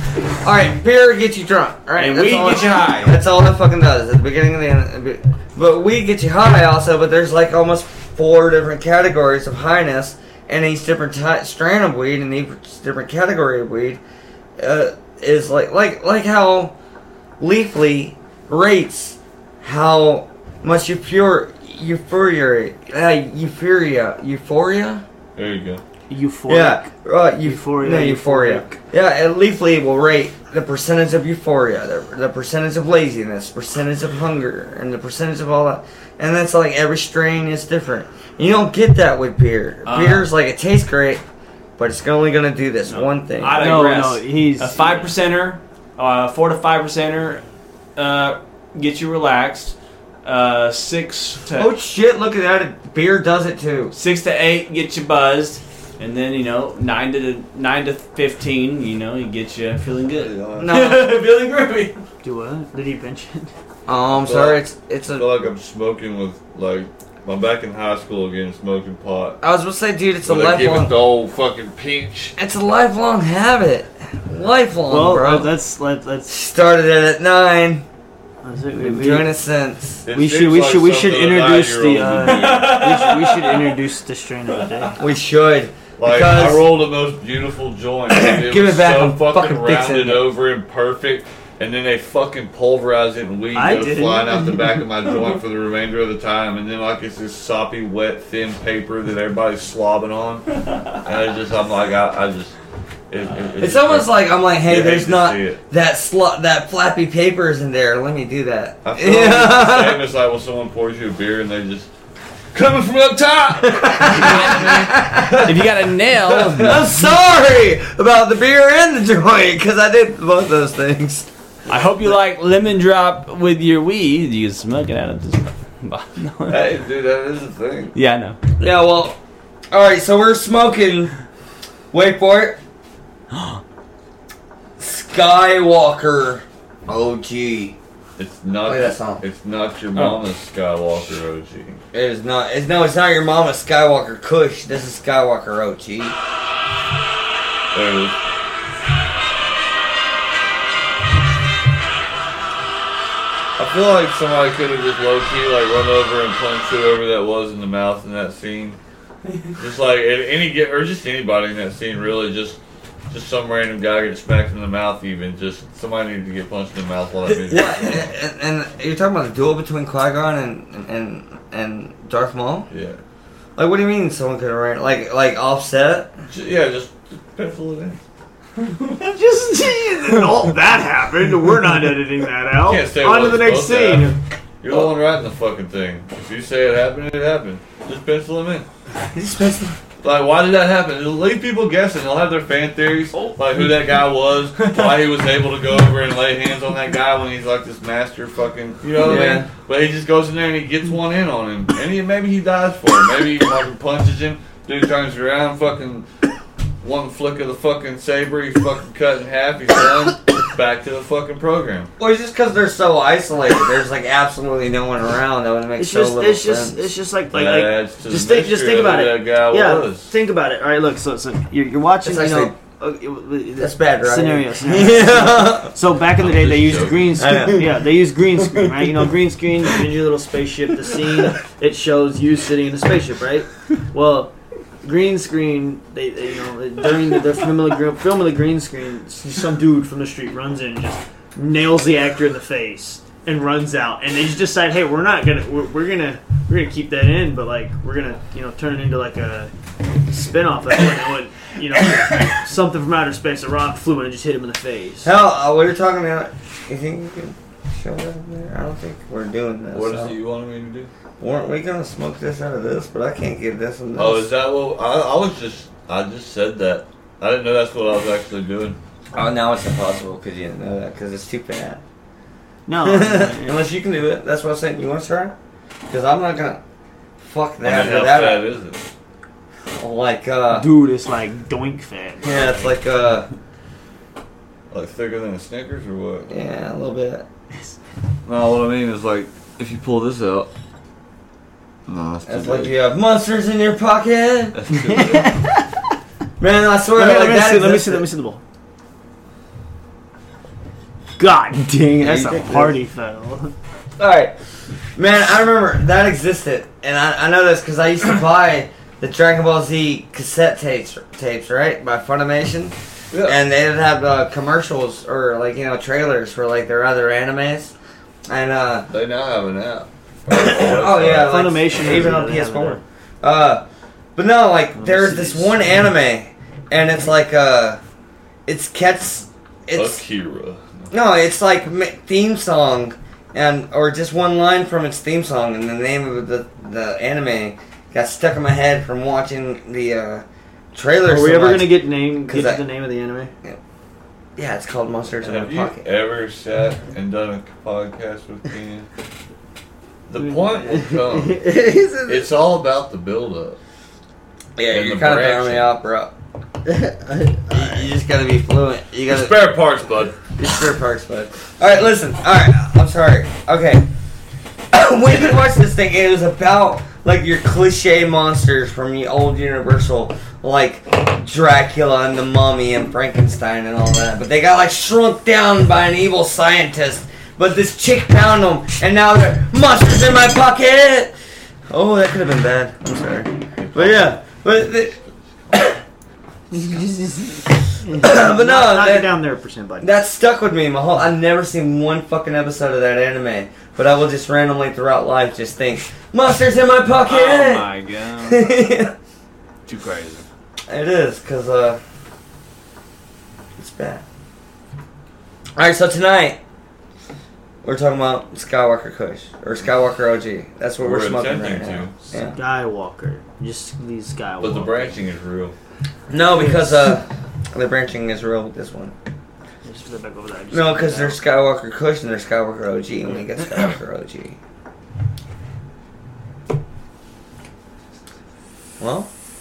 All right, beer gets you drunk. All right, And that's weed all gets it- you high. That's all it fucking does at the beginning of the end. But weed gets you high also. But there's like almost four different categories of highness, and each different ty strand of weed and each different category of weed uh, is like like like how Leafly rates how much euphoria euphoria uh, euphoria euphoria. There you go. Euphoric. Yeah, uh, eu- Euphoria, No, euphoria. euphoric. Yeah, and Leafly will rate the percentage of euphoria, the, the percentage of laziness, percentage of hunger, and the percentage of all that. And that's like every strain is different. You don't get that with beer. Uh-huh. Beer's like it tastes great, but it's only gonna do this one thing. I No, digress. no, he's- a five percenter, uh, four to five percenter, uh, gets you relaxed. Uh, six to oh shit! Look at that. Beer does it too. six to eight gets you buzzed, and then you know nine to nine to fifteen, you know, you get you feeling good, No, feeling groovy. Do what? Did he mention? oh, I'm sorry. It's it's I a. feel like I'm smoking with like I'm back in high school again, smoking pot. I was gonna say, dude, it's a When they give it the lifelong. old fucking peach. It's a lifelong habit. Lifelong, Well, bro. uh, that's let, let's. Started it at nine. let's- we- Been we- doing it since. It We should- seems we should- we something should a introduce the, nine-year-old would uh, do. we should- we should introduce the strain of the day. We should. Like because- I rolled the most beautiful joint. It Give was it back, so I'm fucking, fucking fixing rounded it. over and perfect, and then they fucking pulverized it and weed I goes didn't. flying out the back of my joint for the remainder of the time, and then like it's this soppy, wet, thin paper that everybody's slobbing on, and I just I'm like I, I just it, it- it It's just- almost like I'm like, hey, You hate there's to not see it. that slot, that flappy paper is in there. Let me do that. I feel like it's the same as like when someone pours you a beer and they just coming from up top. if you got a nail, I'm sorry about the beer and the joint because I did both those things. I hope you like lemon drop with your weed. You can smoke it out of this. No. hey, dude, that is the thing. yeah, I know. Yeah, well, all right. So we're smoking. Wait for it. Skywalker. OG. It It's not. Play that song. It's not your mama's Skywalker OG. is not. It's no. It's not your mama's Skywalker Kush. This is Skywalker OG. There it is. I feel like somebody could have just low key like run over and punched whoever that was in the mouth in that scene. just like and any get or just anybody in that scene really just just some random guy gets smacked in the mouth even just somebody needed to get punched in the mouth while that and, video. and, and you're talking about the duel between Qui Gon and and and Darth Maul. yeah. Like, what do you mean someone could have ran? Like, like offset? Ju- yeah, just pencil it in. Just all that happened. We're not editing that out. Can't say On to what the it's next supposed to scene. You're the one writing the fucking thing. If you say it happened, it happened. Just pencil them in. Like, why did that happen? It'll leave people guessing. They'll have their fan theories, Oh. like who that guy was, why he was able to go over and lay hands on that guy when he's like this master fucking, you know what I Yeah. mean? But he just goes in there and he gets one in on him, and he, maybe he dies for it. Maybe he fucking punches him. Dude turns around, fucking one flick of the fucking saber, he fucking cut in half. He's done. Back to the fucking program. Or is just because they're so isolated? There's like absolutely no one around. That would make It's so just, little it's just, sense. it's just like, like, That like adds to the just think- just mystery think of about who it. That guy yeah. uh, was. Think about it. All right, look. So, so you're, you're watching. That's you know, uh, That's bad, right? Scenario, scenario. Yeah. So back in the day, I'm they just used joking. green I know. screen. Yeah, they used green screen, right? You know, green screen. You your little spaceship. The scene it shows you sitting in the spaceship, right? Well, green screen. They, they you know during the, the film, of the, gr- film of the green screen, some dude from the street runs in and just nails the actor in the face and runs out. And they just decide, hey, we're not gonna we're, we're gonna we're gonna keep that in, but like we're gonna you know turn it into like a spinoff. Like, what- what, you know, something from outer space. A rock flew in and just hit him in the face. Hell, uh, we were talking about. You think you can show that in there? I don't think we're doing this. What so. is it you wanted me to do? Weren't we gonna smoke this out of this? But I can't get this and this. Oh, is that what I, I was just? I just said that. I didn't know that's what I was actually doing. Oh, now it's impossible because you didn't know that because it's too bad. No. Unless you can do it. That's what I'm saying. You want to try? Because I'm not gonna. Fuck I mean, that. how that sad is it? Like uh. Dude, it's like doink fat. Yeah, it's like uh. Like thicker than a Snickers or what? Yeah, a little bit. No, what I mean is like if you pull this out. No, that's, It's too like big. you have monsters in your pocket. That's too big. Man, I swear. like, Let me, let me that see, let me existed. see. Let me see the ball. God dang, that's you a take this. party foul. All right, man. I remember that existed, and I, I know this because I used to buy the Dragon Ball Z cassette tapes, tapes right by Funimation, Yeah. and they'd have uh, commercials or like you know trailers for like their other animes, and uh, They now have an app. oh yeah, like, Funimation even doesn't on really have PS Four. Uh, but no, like me there's see this these. one anime, and it's like uh, it's cats, it's Akira. no, it's like m- theme song, and or just one line from its theme song, and the name of the the anime got stuck in my head from watching the uh, trailer. Are so we ever much. gonna get name? Get 'Cause I- to the name of the anime? Yeah, it's called Monsters in My Have you Pocket. ever sat and done a podcast with Ken? The point will come. It's all about the build-up. yeah, in you're the kind of throwing direction. me off, bro. You, you just gotta be fluent. You gotta Spare parts, bud. It's Spirit Parks, bud. Alright, listen. Alright, I'm sorry. Okay. we could watch this thing, and it was about, like, your cliche monsters from the old Universal, like Dracula and the Mummy and Frankenstein and all that. But they got, like, shrunk down by an evil scientist. But this chick found them, and now they're monsters in my pocket! Oh, that could have been bad. I'm sorry. But yeah, but. th- but no, knock that- it down there, percent buddy. That stuck with me. My whole I've never seen one fucking episode of that anime, but I will just randomly throughout life just think monsters in my pocket. Oh my god. it Too crazy. is because uh, it's bad. All right, so tonight we're talking about Skywalker Kush or Skywalker OG. That's what we're, We're smoking right attempting now. Yeah. to. Skywalker, just these Skywalker. But the branching is real. No, because uh, the branching is real with this one. Just put that back over there. Just No, put because that there's out. Skywalker Kush and there's Skywalker OG, and we get Skywalker OG. Well,